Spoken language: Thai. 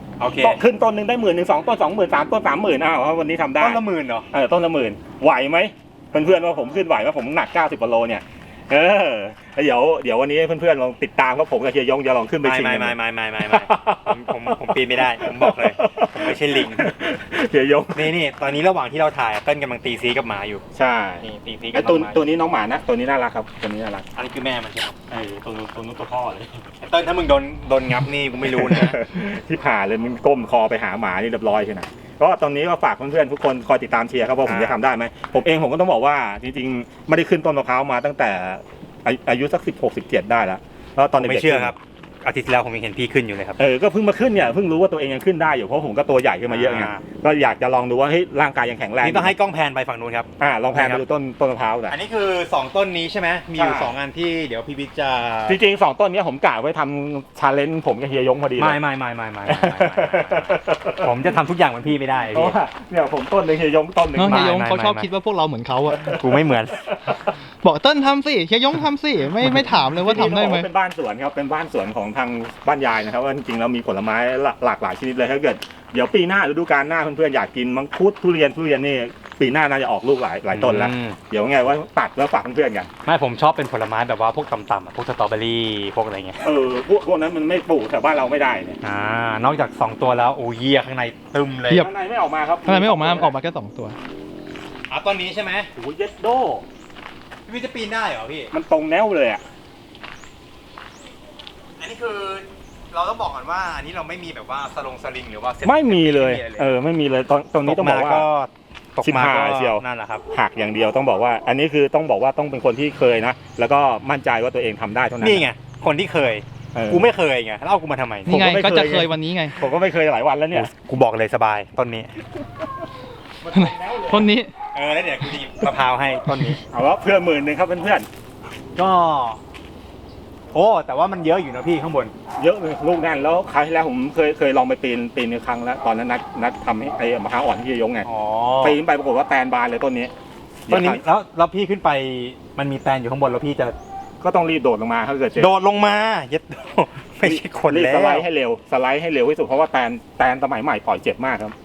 โอเคต้นขึ้นต้นหนึ่งได้หมื่นหนึ่งสองต้นสองหมื่นสามต้นสามหมื่นอ้าววันนี้ทำได้ ต้นละหมื่นเหรอ เออต้นละหมื่นไหวไหมเพื่อนๆว่าผมขึ้นไหวไหมผมหนัก 90กิโลเนี่ย เออแล้วเดี๋ยวเดี๋ยววันนี้เพื่อนๆลองติดตามว่าผมกับเฮียยงจะลองขึ้นไปไม่ชิงไม่ไม่ไม่ไม่ไม่ไม่ผมผมผมปีนไม่ได้ ผมบอกเลยผมไม่ใช่ลิง เฮียยงนี่นี่ตอนนี้ระหว่างที่เราถ่ายเต้นกำลังตีซีกับหมาอยู่ใช่นี่ตีซีไอกับตัวหมาตัวนี้น้องหมานะตัวนี้น่ารักครับตัวนี้น่ารักอันนี้คือแม่มันใช่ไหมไอตัวนู้นตัวนู้นตัวพ่อเลยเต้นถ้ามึงโดนโดนงับนี่กูไม่รู้นะที่ผ่าเลยมันก้มคอไปหาหมานี่เรียบร้อยใช่ไหม ก็ตอนนี้ก็ฝากเพื่อนๆทุกคนคอยติดตามเชียร์ครับว่าผมจะทำได้ไหมผมเองผมก็ต้องบอกว่าจริงๆ ไม่ได้ขึ้นต้นมะพร้าวมาตั้งแต่อายุสักสิบหกสิบเจ็ดได้แล้วแล้วตอนเด็กๆไม่เชื่อครับ อาทิตย์ที่แล้วผมยังเห็นพี่ขึ้นอยู่เลยครับ เออ ก็เพิ่งมาขึ้นเนี่ย เพิ่งรู้ว่าตัวเองยังขึ้นได้อยู่ เพราะผมก็ตัวใหญ่ขึ้นมาเยอะไง อ่า ก็อยากจะลองดูว่าเฮ้ยร่างกายยังแข็งแรงนี่ต้องให้กล้องแพนไปฝั่งนู้นครับ อ่าลองแพนไปดูต้นต้นมะพร้าวหน่อย อันนี้คือ 2 ต้นนี้ใช่ไหมมีอยู่ ใช่ 2 อันที่เดี๋ยวพี่วิทย์จะ จริงๆสองต้นเนี้ยผมกะไว้ทำชาเลนจ์ผมกับเฮียยงพอดีเลย ไม่ไม่ไม่ไม่ไม่ไม่ไม่ผมจะทำทุกอย่างเหมือนพี่ไม่ได้เพราะพี่ว่าเนี่ยผมต้นหนึ่งเฮียยงต้นหนึ่งน้องเฮียยงไม่เขาชอบไม่คิดว่าพวกเราเหมือนเขาอะกูไม่เหมือน บอกเติ้ลทำสิเฮียยงทำสิไม่ไม่ถามเลยว่าทำได้ไหม เป็นบ้านสวนครับเป็นบ้านสวนของทางบ้านยายนะครับว่าจริงๆแล้วมีผลไม้หลากหลายชนิดเลยถ้าเกิดเดี๋ยวปีหน้าฤดูกาลหน้าเพื่อนๆอยากกินมังคุดทุเรียนทุเรียนนี่ปีหน้าน่าจะออกลูกหลายหลายต้นแล้วอืม เดี๋ยวไงว่าตัดแล้วฝากเพื่อนๆกันไม่ผมชอบเป็นผลไม้แบบว่าพวกต่ำๆอะพวกสตรอเบอรี่พวกอะไรเงี้ยเออพวกพวกนั้นมันไม่ปลูกแถวบ้านเราไม่ได้เนี่ยอ่านอกจาก2ตัวแล้วโอ้ยเยี่ยข้างในตึมเลยเทียบ ข้างในไม่ออกมาครับทำไมไม่ออกมาออกมาแค่สองตัว อะต้นนี้ใช่ไหมโอ้ยเย็ดโดพี่วิทย์จะปีนได้เหรอพี่มันตรงแนวเลยอะอันนี้ คือเราต้องบอกก่อนว่าอันนี้เราไม่มีแบบว่าสลงสลิงหรือว่าซ็ตไม่มีเลยไม่มีะไรเออ ไม่มีเลยตอนตรงนี้ต้องบอกว่า ตกชิบมาหายก็เชียว นั่นแหละครับ หักอย่างเดียวต้องบอกว่า อันนี้คือต้องบอกว่าต้องเป็นคนที่เคยนะ แล้วก็มั่นใจว่าตัวเองทำได้เท่านั้นนี่ไง คนที่เคย เออ กูไม่เคยไงแล้วเอากูมาทำไม นี่ไงผมก็ไม่ก็จะเคย เคยวันนี้ไงผมก็ไม่เคยหลายวันแล้วเนี่ย กูบอกเลยสบายต้นนี้ต้นนี้ เออ แล้วเดี๋ยวกูจะหยิบมะพร้าวให้ต้นนี้ เอาว่าเพื่อนหมื่นหนึ่งครับเพื่อนก็ โอ้แต่ว่ามันเยอะอยู่นะพี่ข้างบนๆเยอะเลยลูกแน่นแล้วคราวที่แล้วผมเคยเคยลองไปปีนปีนในครั้งแล้วตอนนั้นนัดนัดทำให้ไอ้มะพร้าวอ่อนที่เฮียยงไงอ๋อปีนไปปรากฏว่าแตนบานเลยต้นนี้ต้นนี้เดี๋ยวแล้วแล้วพี่ขึ้นไปมันมีแตนอยู่ข้างบนแล้วพี่จะก็ต้องรีบโดดลงมาถ้าเกิดเจอโดดลงมาเย็ดไม่ใช่คนรีบแล้วสไลด์ให้เร็วสไลด์ให้เร็วที่สุดเพราะว่าแตนแตนสมัยใหม่ต่อยเจ็บมากครับ